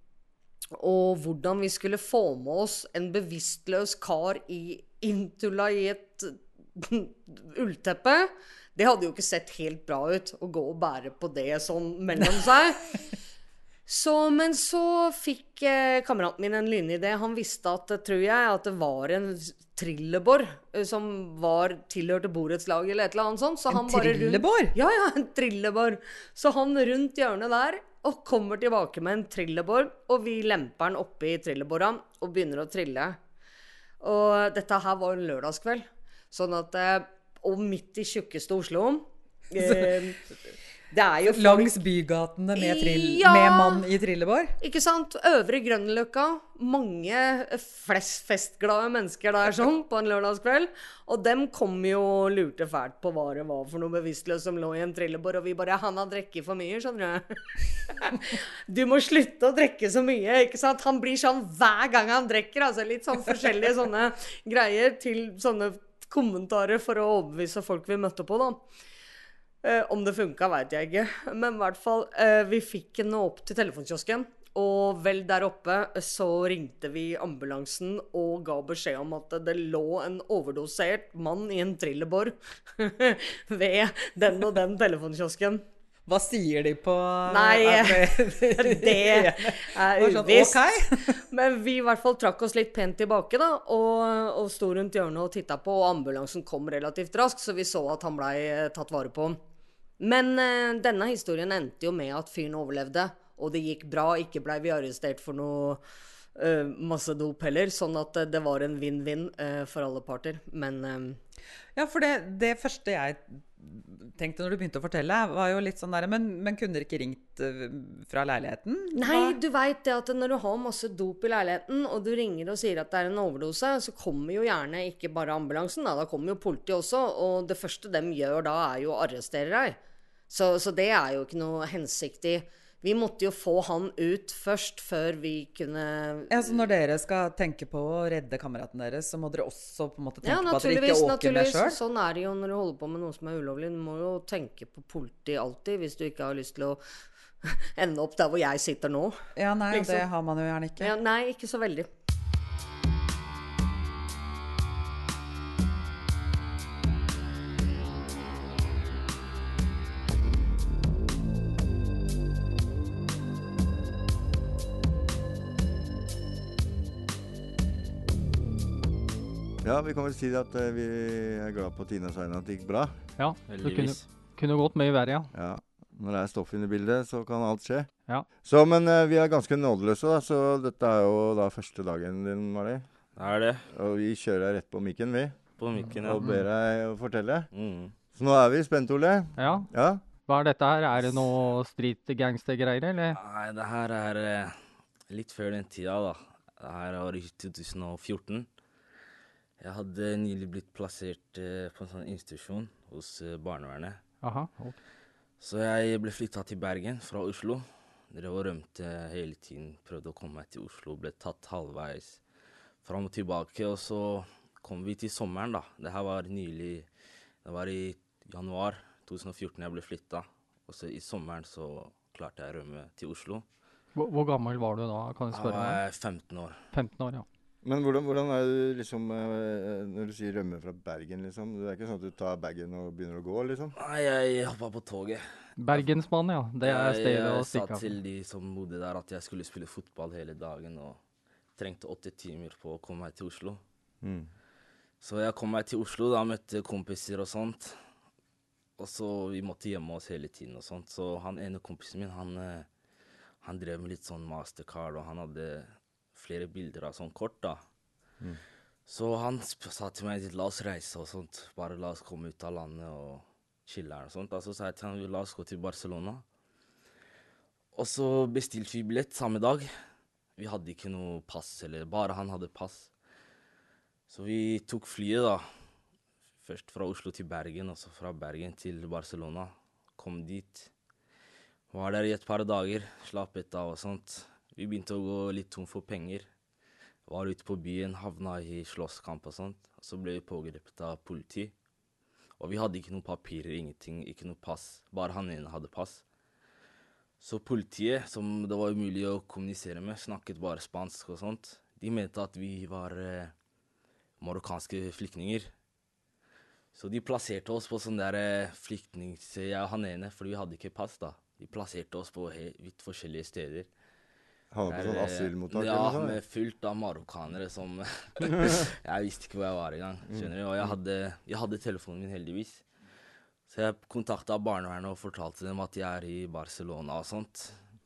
Og hvordan vi skulle få med oss en bevisstløs kar i Intula i et ullteppe, det hadde jo ikke sett helt bra ut å gå og bære på det sånn mellom seg. Så, men så fikk eh, kameraten min en lynidé. Han visste at, tror jeg, at det var en trillebår eh, som var tilhørte borettslaget eller et eller annet sånt. Så En han bare rundt- Ja, ja, en trillebår. Så han rundt hjørnet der og kommer tilbake med en trillebår, og vi lemper den oppi trillebåra og begynner å trille. Og dette her var en lørdagskveld. Sånn at eh, Og midt i tjukkeste Oslo eh, Det er jo folk Langs bygatene med, trill, Ja. med mann i trillebår? Ikke sant? Øvre Grønløkka. Mange flest festglade mennesker der sånn på en lørdagskveld. Og dem kom jo og lurte fælt på hva det var for noe bevisstløst som lå i en trillebår. Og vi bare 'Han har drukket for mye', skjønner du. du må slutte å drikke så mye, ikke sant? Han blir sånn hver gang han drikker. Altså litt sånn forskjellige sånne greier til sånne kommentarer for å overbevise folk vi møtte på, da. Eh, om det funka, veit jeg ikke. Men i hvert fall, eh, vi fikk henne opp til telefonkiosken. Og vel der oppe så ringte vi ambulansen og ga beskjed om at det lå en overdosert mann i en trillebår ved den og den telefonkiosken. Hva sier de på Nei, det er sånn, uvisst. ok. Men vi i hvert fall trakk oss litt pent tilbake, da, og, og sto rundt hjørnet og titta på, og ambulansen kom relativt raskt, så vi så at han blei eh, tatt vare på. Men eh, denne historien endte jo med at fyren overlevde, og det gikk bra. Ikke blei vi arrestert for noe Uh, masse dop heller. Sånn at det var en vinn-vinn uh, for alle parter. Men eh, Ja, for det, det første jeg tenkte når du begynte å fortelle, var jo litt sånn der Men, men kunne dere ikke ringt eh, fra leiligheten? Nei, Hva- du veit det at når du har masse dop i leiligheten, og du ringer og sier at det er en overdose, så kommer jo gjerne ikke bare ambulansen, da, da kommer jo politiet også. Og det første de gjør da, er jo å arrestere deg. Så, så det er jo ikke noe hensiktig. Vi måtte jo få han ut først, før vi kunne Ja, så Når dere skal tenke på å redde kameraten deres, så må dere også på en måte tenke Ja, på at dere ikke åker med sjøl? Sånn er det jo når du holder på med noe som er ulovlig. Du må jo tenke på politi alltid, hvis du ikke har lyst til å ende opp der hvor jeg sitter nå. Ja, nei, Liksom. det har man jo gjerne ikke. Ja, nei, ikke så veldig. Ja, vi kan vel si at uh, vi er glad på Tina Svein at det gikk bra. Ja, det kunne, kunne gått mye verre, ja. Ja. Når det er stoff inne i bildet, så kan alt skje. Ja. Så, men uh, vi er ganske nådeløse, da, så dette er jo da første dagen din, Mari. Det er det. Og vi kjører deg rett på mikken, vi. På mikken, ja. Og ber deg å fortelle. Mm. Så nå er vi spent, Ole. ja. Ja. Hva er dette her? Er det noe street gangster-greier, eller? Nei, det her er eh, litt før den tida, da. Det her var i 2014. Jeg hadde nylig blitt plassert eh, på en sånn institusjon hos eh, barnevernet. Aha. ok. Så jeg ble flytta til Bergen fra Oslo. Drev og rømte hele tiden. Prøvde å komme meg til Oslo. Ble tatt halvveis fram og tilbake. Og så kom vi til sommeren, da. Det her var nylig Det var i januar 2014 jeg ble flytta. Og så i sommeren så klarte jeg å rømme til Oslo. Hvor, hvor gammel var du da, kan jeg spørre? spørre var meg? jeg 15 år. 15 år, ja. Men hvordan, hvordan er det liksom eh, Når du sier rømme fra Bergen, liksom? Det er ikke sånn at du tar bagen og begynner å gå, liksom? Nei, jeg hoppa på toget. Bergensmann, ja. Det er stedet å jeg sa stikke av. til de som bodde der at jeg skulle spille fotball hele dagen og trengte åtte timer på å komme meg til Oslo. Mm. Så jeg kom meg til Oslo, da møtte kompiser og sånt. Og så vi måtte gjemme oss hele tiden og sånt. Så han ene kompisen min, han, eh, han drev med litt sånn mastercard, og han hadde flere bilder av sånn kort, da. Mm. Så han sa til meg la oss reise og sånt. Bare la oss komme ut av landet og chille her og sånt. Og så sa jeg til han la oss gå til Barcelona. Og så bestilte vi billett samme dag. Vi hadde ikke noe pass, eller bare han hadde pass. Så vi tok flyet, da. Først fra Oslo til Bergen, og så fra Bergen til Barcelona. Kom dit. Var der i et par dager, slappet av og sånt. Vi begynte å gå litt tom for penger. Var ute på byen, havna i slåsskamp og sånt. Så ble vi pågrepet av politi. Og vi hadde ikke noen papirer, ingenting, ikke noe pass. Bare han ene hadde pass. Så politiet, som det var umulig å kommunisere med, snakket bare spansk og sånt. De mente at vi var eh, marokkanske flyktninger. Så de plasserte oss på sånn der flyktning... flyktnings... Jeg og han ene, fordi vi hadde ikke pass, da. De plasserte oss på vidt forskjellige steder. Havna på sånn eh, asylmottak Ja, eller noe med fullt av marokkanere som Jeg visste ikke hvor jeg var engang. Skjønner du? Og jeg hadde, jeg hadde telefonen min, heldigvis. Så jeg kontakta barnevernet og fortalte dem at jeg er i Barcelona og sånt.